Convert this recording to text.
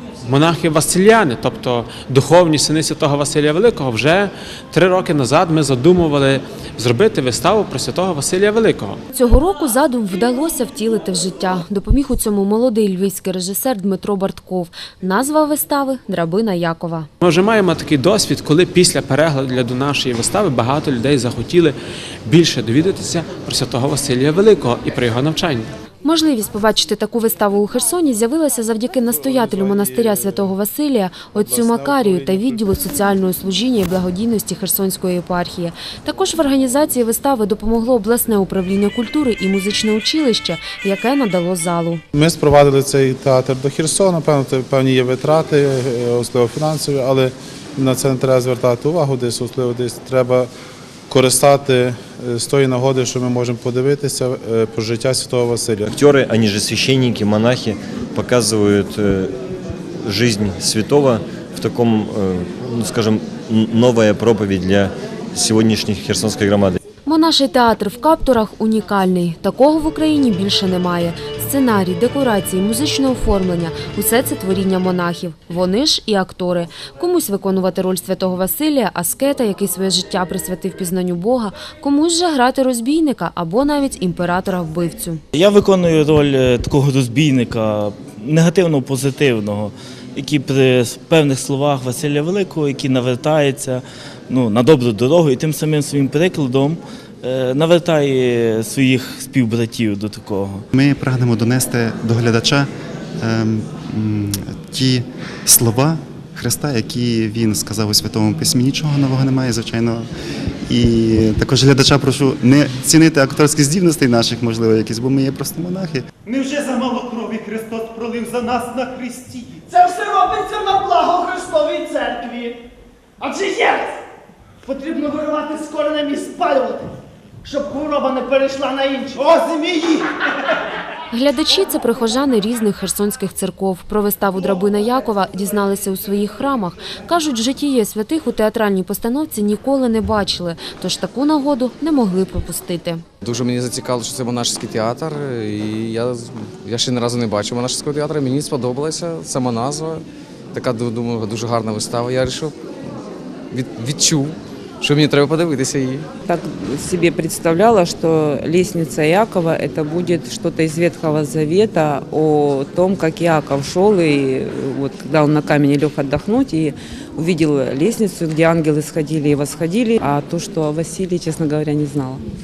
монахи Василяни, тобто духовні сини святого Василія Великого, вже три роки назад ми задумували зробити виставу про святого Василія Великого. Цього року задум вдалося втілити в життя. Допоміг у цьому молодий львівський режисер Дмитро Бартков. Назва вистави Драбина Якова. Ми вже маємо такий досвід, коли після перегляду нашої вистави багато людей захотіли більше довідатися про святого Василія Великого і про його навчання. Можливість побачити таку виставу у Херсоні з'явилася завдяки настоятелю монастиря святого Василія, отцю Макарію та відділу соціального служіння і благодійності Херсонської єпархії. Також в організації вистави допомогло обласне управління культури і музичне училище, яке надало залу. Ми спровадили цей театр до Херсона, певно, певні є витрати, е, особливо фінансові, але на це не треба звертати увагу, десь особливо десь треба користати е, з тої нагоди, що ми можемо подивитися е, про життя святого Василя. Актери, ані ж священники, монахи показують е, життя святого в такому, ну скажімо, нова проповідь для сьогоднішньої херсонської громади. Монаший театр в каптурах унікальний. Такого в Україні більше немає. Сценарій, декорації, музичне оформлення – усе це творіння монахів. Вони ж і актори. Комусь виконувати роль святого Василія, аскета, який своє життя присвятив пізнанню Бога, комусь же грати розбійника або навіть імператора-вбивцю. Я виконую роль е, такого розбійника негативно-позитивного, який при певних словах Василя Великого, який навертається ну, на добру дорогу і тим самим своїм прикладом навертає своїх співбратів до такого. Ми прагнемо донести до глядача ем, ті слова Христа, які він сказав у Святому Письмі. Нічого нового немає, звичайно. І також глядача прошу не цінити акторські здібностей наших, можливо, якісь, бо ми є просто монахи. Невже замало крові Христос пролив за нас на Христі? Це все робиться на благо Христовій церкві. Адже єресь потрібно виривати з коренем і спалювати, щоб хвороба не перейшла на інші. О, змії! Глядачі – це прихожани різних херсонських церков. Про виставу Драбина Якова дізналися у своїх храмах. Кажуть, житіє святих у театральній постановці ніколи не бачили, тож таку нагоду не могли пропустити. Дуже мені зацікавило, що це монашеський театр, і я, я ще ні разу не бачив монашеського театру. Мені сподобалася сама назва. Така думаю, дуже гарна вистава. Я вирішив, від, відчув, що мені треба подивитися її. так себе представляла, что лестница Якова это будет что-то из Ветхого Завета о том, как Яков шел и вот когда он на камень лег отдохнуть и увидел лестницу, где ангелы сходили и восходили, а то, что о Василии, честно говоря, не знала.